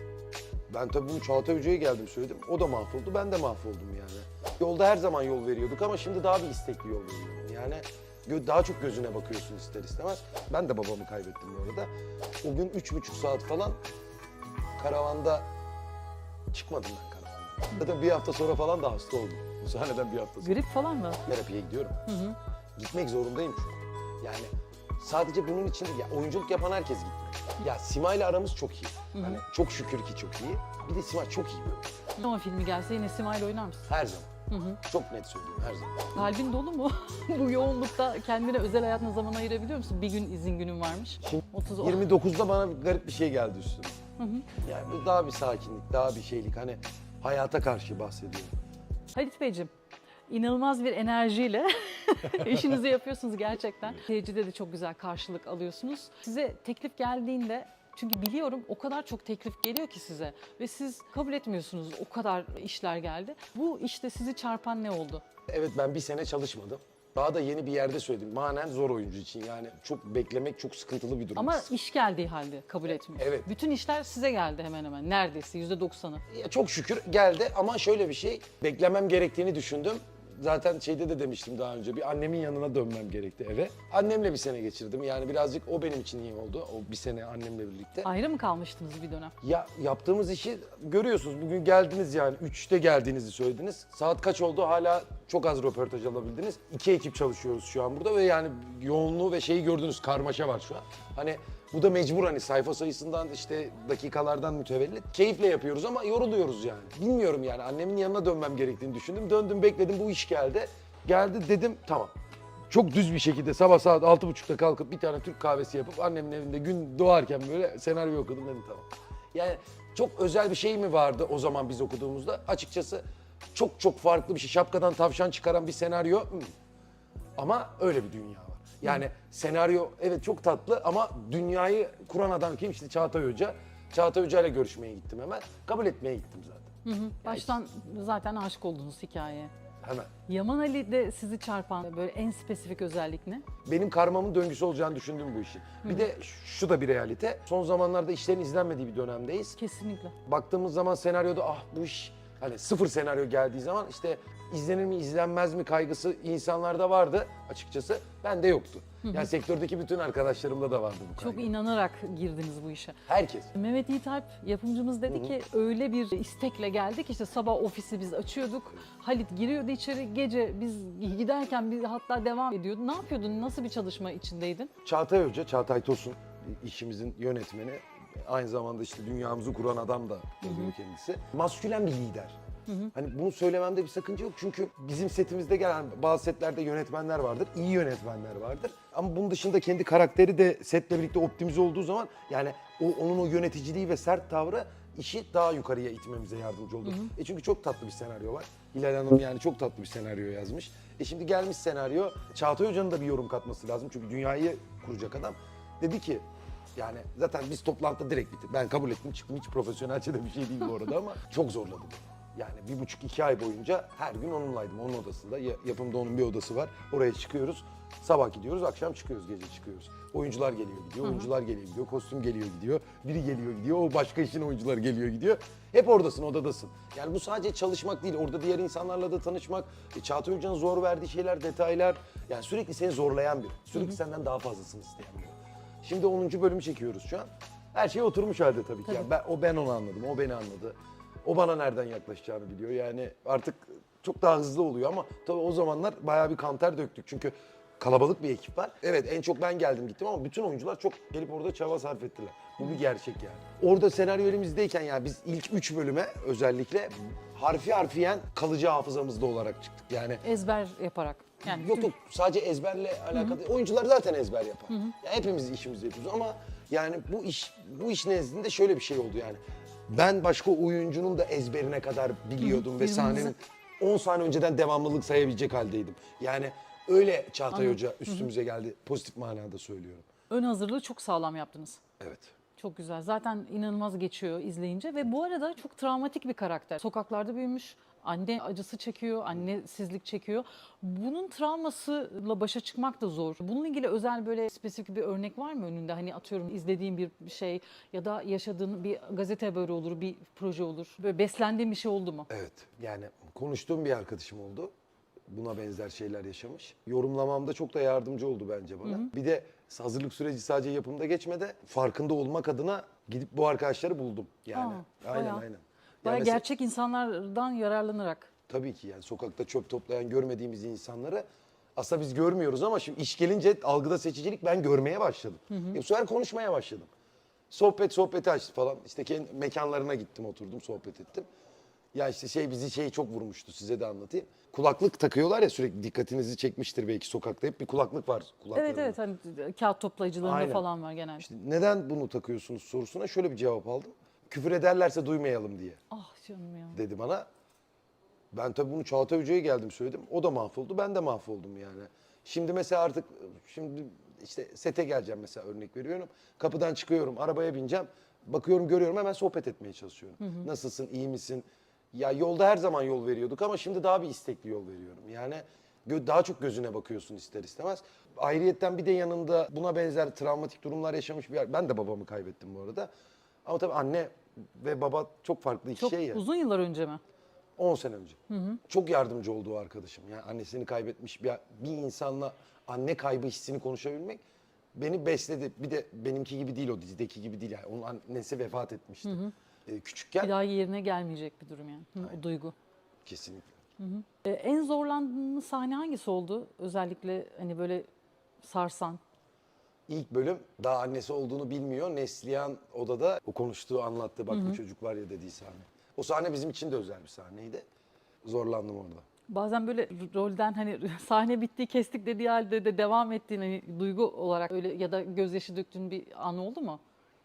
Ben tabii bunu Çağatay Hoca'ya geldim söyledim. O da mahvoldu, ben de mahvoldum yani. Yolda her zaman yol veriyorduk ama şimdi daha bir istekli yol veriyorum. Yani gö- daha çok gözüne bakıyorsun ister istemez. Ben de babamı kaybettim bu arada. O gün üç buçuk saat falan karavanda çıkmadım ben karavanda. Zaten bir hafta sonra falan da hasta oldum. Bu sahneden bir hafta sonra. Grip falan mı? Terapiye gidiyorum. Gitmek zorundayım çünkü. Yani sadece bunun için değil, ya oyunculuk yapan herkes gitmiyor. Ya Sima ile aramız çok iyi. Hani çok şükür ki çok iyi. Bir de Sima çok iyi bir oyuncu. Sinema filmi gelse yine Sima'yla oynar mısın? Her zaman. Çok net söylüyorum her zaman. Kalbin dolu mu? Bu yoğunlukta kendine özel hayatına zaman ayırabiliyor musun? Bir gün izin günün varmış. Şimdi 30 29'da bana bir garip bir şey geldi üstüme. Yani bu daha bir sakinlik, daha bir şeylik. Hani hayata karşı bahsediyorum. Halit Beyciğim, inanılmaz bir enerjiyle işinizi yapıyorsunuz gerçekten. Seyircide de çok güzel karşılık alıyorsunuz. Size teklif geldiğinde çünkü biliyorum o kadar çok teklif geliyor ki size ve siz kabul etmiyorsunuz. O kadar işler geldi. Bu işte sizi çarpan ne oldu? Evet ben bir sene çalışmadım. Daha da yeni bir yerde söyledim. Manen zor oyuncu için yani çok beklemek çok sıkıntılı bir durum. Ama iş geldiği halde kabul etmiyorsunuz. Evet. Bütün işler size geldi hemen hemen. Neredeyse %90'ı. Ya çok şükür geldi ama şöyle bir şey beklemem gerektiğini düşündüm. Zaten şeyde de demiştim daha önce bir annemin yanına dönmem gerekti eve. Annemle bir sene geçirdim yani birazcık o benim için iyi oldu o bir sene annemle birlikte. Ayrı mı kalmıştınız bir dönem? Ya yaptığımız işi görüyorsunuz bugün geldiniz yani 3'te geldiğinizi söylediniz. Saat kaç oldu hala çok az röportaj alabildiniz. İki ekip çalışıyoruz şu an burada ve yani yoğunluğu ve şeyi gördünüz karmaşa var şu an. Hani bu da mecbur hani sayfa sayısından işte dakikalardan mütevellit. Keyifle yapıyoruz ama yoruluyoruz yani. Bilmiyorum yani annemin yanına dönmem gerektiğini düşündüm. Döndüm bekledim bu iş geldi. Geldi dedim tamam. Çok düz bir şekilde sabah saat altı buçukta kalkıp bir tane Türk kahvesi yapıp annemin evinde gün doğarken böyle senaryo okudum dedim tamam. Yani çok özel bir şey mi vardı o zaman biz okuduğumuzda? Açıkçası çok çok farklı bir şey. Şapkadan tavşan çıkaran bir senaryo. hmm. Ama öyle bir dünya. Yani senaryo evet çok tatlı ama dünyayı kuran adam kim? İşte Çağatay Hoca. Çağatay Hoca ile görüşmeye gittim hemen. Kabul etmeye gittim zaten. Baştan zaten aşık oldunuz hikayeye. Hemen. Yaman Ali'de sizi çarpan böyle en spesifik özellik ne? benim karmamın döngüsü olacağını düşündüm bu işin. Bir de şu da bir realite. Son zamanlarda işlerin izlenmediği bir dönemdeyiz. Kesinlikle. Baktığımız zaman senaryoda ah bu iş hani sıfır senaryo geldiği zaman işte izlenir mi izlenmez mi kaygısı insanlarda vardı açıkçası. Bende yoktu. Yani sektördeki bütün arkadaşlarımda da vardı bu kaygı. Çok inanarak girdiniz bu işe. Herkes. Mehmet Yiğit Alp yapımcımız dedi ki öyle bir istekle geldik işte sabah ofisi biz açıyorduk. Halit giriyordu içeri gece biz giderken biz hatta devam ediyordu. Ne yapıyordun? Nasıl bir çalışma içindeydin? Çağatay Hoca, Çağatay Tosun işimizin yönetmeni. Aynı zamanda işte dünyamızı kuran adam da oluyor kendisi. Maskülen bir lider. Hani bunu söylememde bir sakınca yok çünkü bizim setimizde gelen bazı setlerde yönetmenler vardır, iyi yönetmenler vardır. Ama bunun dışında kendi karakteri de setle birlikte optimize olduğu zaman yani o onun o yöneticiliği ve sert tavrı işi daha yukarıya itmemize yardımcı oldu. E çünkü çok tatlı bir senaryo var. Hilal Hanım yani çok tatlı bir senaryo yazmış. E şimdi gelmiş senaryo, Çağatay Hoca'nın da bir yorum katması lazım çünkü dünyayı kuracak adam. Dedi ki yani zaten biz toplantıda direkt bitti. Ben kabul ettim çıktım hiç profesyonelce de bir şey değil bu arada ama çok zorladı beni. Yani bir buçuk iki ay boyunca her gün onunlaydım onun odasında. Ya- Yapımda onun bir odası var. Oraya çıkıyoruz. Sabah gidiyoruz, akşam çıkıyoruz, gece çıkıyoruz. Oyuncular geliyor gidiyor, oyuncular geliyor gidiyor, kostüm geliyor gidiyor, biri geliyor gidiyor, o başka işin oyuncular geliyor gidiyor. Hep oradasın, odadasın. Yani bu sadece çalışmak değil, orada diğer insanlarla da tanışmak. E, Çağatay Hoca'nın zor verdiği şeyler, detaylar. Yani sürekli seni zorlayan biri. Sürekli senden daha fazlasını isteyen biri. Şimdi 10. bölümü çekiyoruz şu an. Her şey oturmuş halde tabii ki. Yani ben, o ben onu anladım, o beni anladı. O bana nereden yaklaşacağını biliyor. Yani artık çok daha hızlı oluyor ama tabii o zamanlar bayağı bir kanter döktük. Çünkü kalabalık bir ekip var. Evet en çok ben geldim gittim ama bütün oyuncular çok gelip orada çaba sarf ettiler. Bu bir gerçek yani. Orada senaryo elimizdeyken yani biz ilk 3 bölüme özellikle harfi harfiyen kalıcı hafızamızda olarak çıktık. Yani Ezber yaparak. Yani Yok yok sadece ezberle alakalı. değil. Oyuncular zaten ezber yapar. Ya hepimiz işimizi yapıyoruz ama yani bu iş bu iş nezdinde şöyle bir şey oldu yani. Ben başka oyuncunun da ezberine kadar biliyordum ve sahnenin 10 saniye önceden devamlılık sayabilecek haldeydim. Yani öyle Çağatay Hoca üstümüze geldi. Pozitif manada söylüyorum. Ön hazırlığı çok sağlam yaptınız. Evet. Çok güzel. Zaten inanılmaz geçiyor izleyince ve bu arada çok travmatik bir karakter. Sokaklarda büyümüş, anne acısı çekiyor, annesizlik çekiyor. Bunun travmasıyla başa çıkmak da zor. Bununla ilgili özel böyle spesifik bir örnek var mı önünde? Hani atıyorum izlediğin bir şey ya da yaşadığın bir gazete haberi olur, bir proje olur. Böyle beslendiğin bir şey oldu mu? Evet. Yani konuştuğum bir arkadaşım oldu. Buna benzer şeyler yaşamış. Yorumlamamda çok da yardımcı oldu bence bana. Bir de hazırlık süreci sadece yapımda geçmedi. Farkında olmak adına gidip bu arkadaşları buldum. Yani Aa, aynen bayağı. aynen. Baya Yani gerçek insanlardan yararlanarak. Tabii ki yani sokakta çöp toplayan görmediğimiz insanları aslında biz görmüyoruz ama şimdi iş gelince algıda seçicilik ben görmeye başladım. E bu sefer konuşmaya başladım. Sohbet sohbeti açtı falan. İşte kendi mekanlarına gittim oturdum sohbet ettim. Ya işte şey bizi şey çok vurmuştu size de anlatayım. Kulaklık takıyorlar ya sürekli dikkatinizi çekmiştir belki sokakta hep bir kulaklık var Evet kulaklarında. evet hani kağıt toplayıcılarında Aynen. falan var genelde. İşte neden bunu takıyorsunuz sorusuna şöyle bir cevap aldım. Küfür ederlerse duymayalım diye Ah canım ya. dedi bana. Ben tabii bunu Çağatay Hoca'ya geldim söyledim. O da mahvoldu. Ben de mahvoldum yani. Şimdi mesela artık şimdi işte sete geleceğim mesela örnek veriyorum. Kapıdan çıkıyorum, arabaya bineceğim. Bakıyorum, görüyorum hemen sohbet etmeye çalışıyorum. Nasılsın, iyi misin? Ya yolda her zaman yol veriyorduk ama şimdi daha bir istekli yol veriyorum. Yani daha çok gözüne bakıyorsun ister istemez. Ayrıyetten bir de yanında buna benzer travmatik durumlar yaşamış bir ben de babamı kaybettim bu arada. Ama tabii anne ve baba çok farklı iki Çok şey ya. uzun yıllar önce mi? 10 sene önce. Çok yardımcı oldu o arkadaşım. Yani annesini kaybetmiş bir, bir insanla anne kaybı hissini konuşabilmek beni besledi. Bir de benimki gibi değil o dizideki gibi değil. Yani onun annesi vefat etmişti. Ee, küçükken Bir daha yerine gelmeyecek bir durum yani. Hı, o duygu. kesinlikle. Ee, en zorlandığınız sahne hangisi oldu? Özellikle hani böyle sarsan. İlk bölüm daha annesi olduğunu bilmiyor. Neslihan odada o konuştuğu anlattığı bak bu çocuk var ya dediği sahne. O sahne bizim için de özel bir sahneydi. Zorlandım orada. Bazen böyle rolden hani sahne bitti kestik dediği halde de devam ettiğin hani duygu olarak öyle ya da gözyaşı döktüğün bir an oldu mu?